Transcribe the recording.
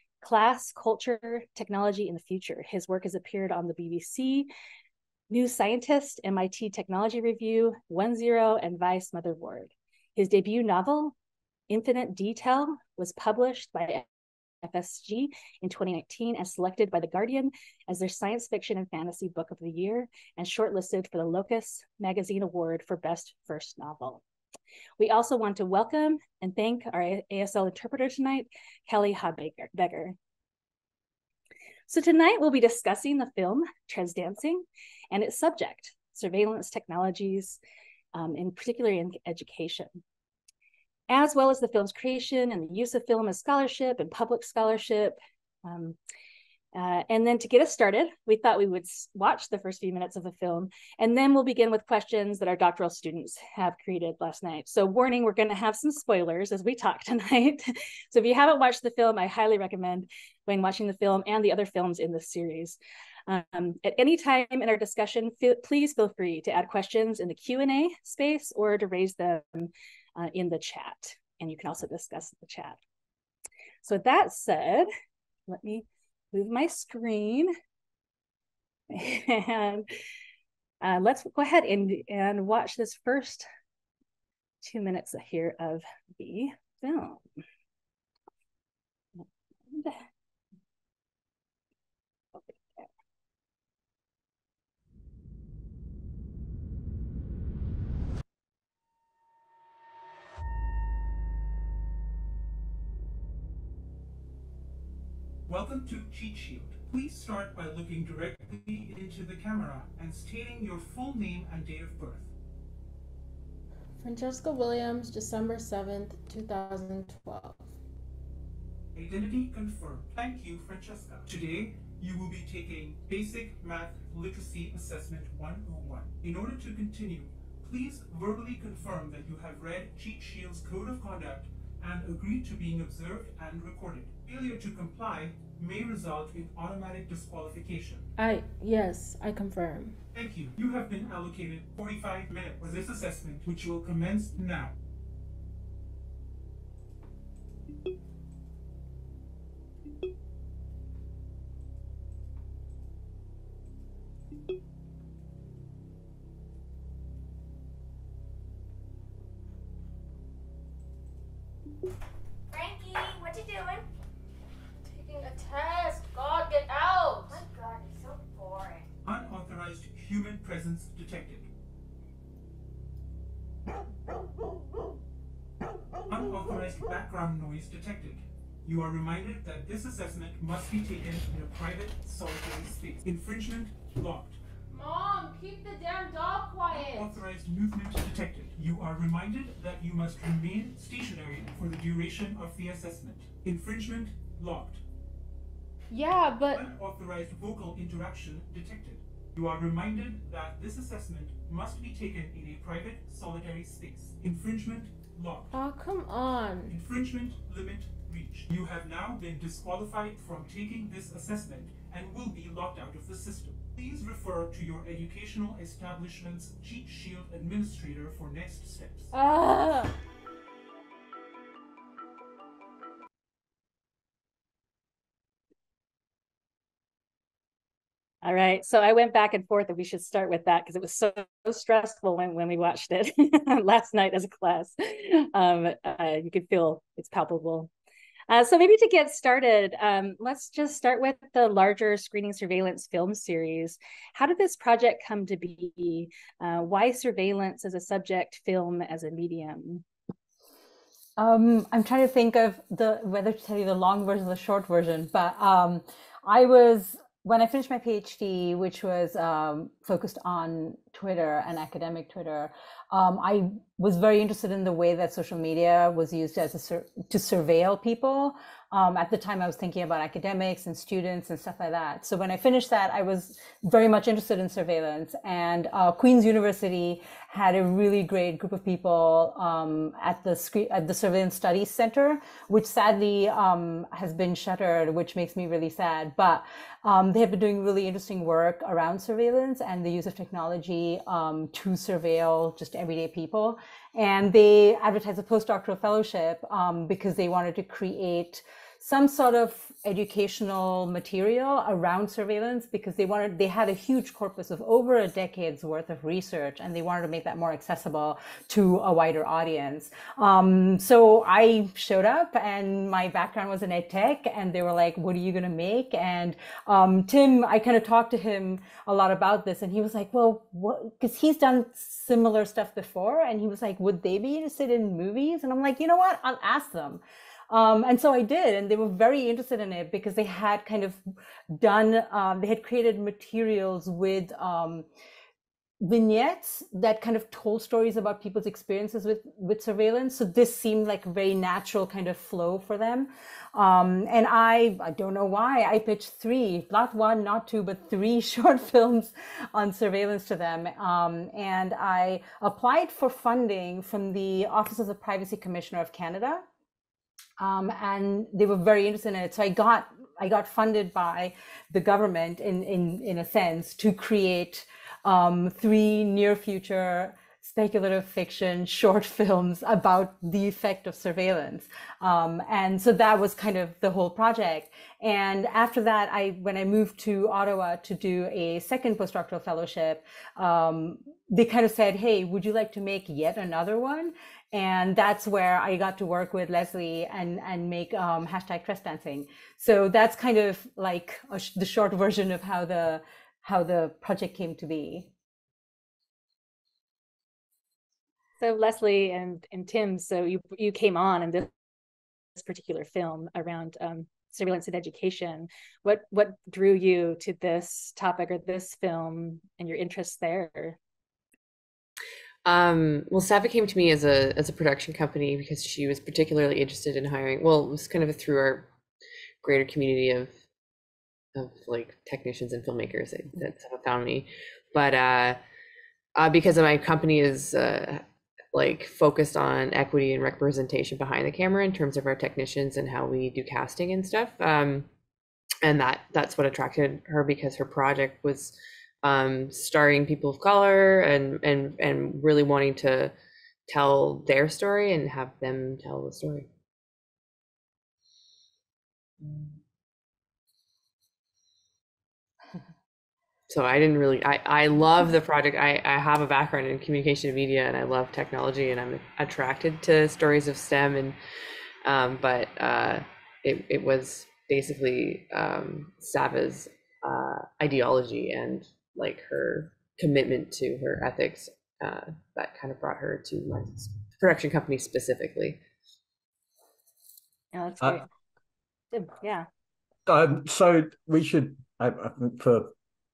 class, culture, technology, and the future. His work has appeared on the BBC, New Scientist, MIT Technology Review, One Zero, and Vice Motherboard. His debut novel, Infinite Detail, was published by FSG in 2019 and selected by The Guardian as their science fiction and fantasy book of the year and shortlisted for the Locus Magazine Award for Best First Novel. We also want to welcome and thank our ASL interpreter tonight, Kelly Hodbecker. So tonight we'll be discussing the film Tres Dancing and its subject, surveillance technologies, um, in particular in education. as well as the film's creation and the use of film as scholarship and public scholarship. Um, uh, and then to get us started, we thought we would watch the first few minutes of the film, and then we'll begin with questions that our doctoral students have created last night. So warning, we're gonna have some spoilers as we talk tonight. so if you haven't watched the film, I highly recommend when watching the film and the other films in this series. Um, at any time in our discussion, feel, please feel free to add questions in the Q&A space or to raise them uh, in the chat. And you can also discuss the chat. So that said, let me move my screen. And uh, let's go ahead and, and watch this first two minutes here of the film. Welcome to Cheat Shield. Please start by looking directly into the camera and stating your full name and date of birth. Francesca Williams, December 7th, 2012. Identity confirmed. Thank you, Francesca. Today, you will be taking Basic Math Literacy Assessment 101. In order to continue, please verbally confirm that you have read Cheat Shield's Code of Conduct and agree to being observed and recorded. Failure to comply may result in automatic disqualification. I, yes, I confirm. Thank you. You have been allocated 45 minutes for this assessment, which will commence now. You are reminded that this assessment must be taken in a private, solitary space. Infringement locked. Mom, keep the damn dog quiet. Unauthorized movement detected. You are reminded that you must remain stationary for the duration of the assessment. Infringement locked. Yeah, but Unauthorized vocal interaction detected. You are reminded that this assessment must be taken in a private, solitary space. Infringement locked. oh come on. Infringement limit You have now been disqualified from taking this assessment and will be locked out of the system. Please refer to your educational establishment's cheat shield administrator for next steps. Ah. All right. So I went back and forth that we should start with that because it was so, so, stressful when, when we watched it last night as a class. Um, uh, you could feel it's palpable. Uh, so maybe to get started, um, let's just start with the larger screening surveillance film series. How did this project come to be? Uh, why surveillance as a subject, film as a medium? Um, I'm trying to think of the whether to tell you the long version or the short version, but um, I was when I finished my PhD, which was um, focused on Twitter and academic Twitter, um, I was very interested in the way that social media was used as sur- to surveil people. Um, at the time, I was thinking about academics and students and stuff like that. So when I finished that, I was very much interested in surveillance. And uh, Queen's University had a really great group of people um, at the screen, at the Surveillance Studies Center, which sadly um, has been shuttered, which makes me really sad. But um, they have been doing really interesting work around surveillance and the use of technology um, to surveil just everyday people. And they advertised a postdoctoral fellowship um, because they wanted to create some sort of educational material around surveillance because they wanted they had a huge corpus of over a decade's worth of research and they wanted to make that more accessible to a wider audience. Um, so i showed up and my background was in ed tech and they were like what are you going to make? And um, tim i kind of talked to him a lot about this and he was like well what because he's done similar stuff before and he was like would they be interested in movies? And i'm like you know what? I'll ask them um, and so I did, and they were very interested in it because they had kind of done, um, they had created materials with um, vignettes that kind of told stories about people's experiences with with surveillance. So this seemed like a very natural kind of flow for them. Um, and i i don't know why i pitched three not one not two but three short films on surveillance to them. Um, and i applied for funding from the office of the privacy commissioner of canada um, and they were very interested in it. So i got i got funded by the government in in in a sense to create um, three near future speculative fiction short films about the effect of surveillance. Um, and so that was kind of the whole project. And after that, I, when I moved to Ottawa to do a second postdoctoral fellowship, um, they kind of said, Hey, would you like to make yet another one? And that's where I got to work with Lesley and, and make um, hashtag Tres Dancing. So that's kind of like sh- the short version of how the, how the project came to be. So Lesley and and Tim, so you you came on in this, this particular film around um, surveillance and education. What what drew you to this topic or this film and your interest there? Um, well, Sava came to me as a as a production company because she was particularly interested in hiring. Well, it was kind of through our greater community of of like technicians and filmmakers that, that found me. But uh, uh, because of my company is uh, like focused on equity and representation behind the camera in terms of our technicians and how we do casting and stuff. Um, and that that's what attracted her because her project was um, starring people of color and and and really wanting to tell their story and have them tell the story. So I didn't really I, I love the project. I, I have a background in communication and media and I love technology and I'm attracted to stories of STEM and um, but uh, it, it was basically um, Sava's uh, ideology and like her commitment to her ethics uh, that kind of brought her to my production company specifically. Yeah, that's great. yeah. Um, so we should, I, I for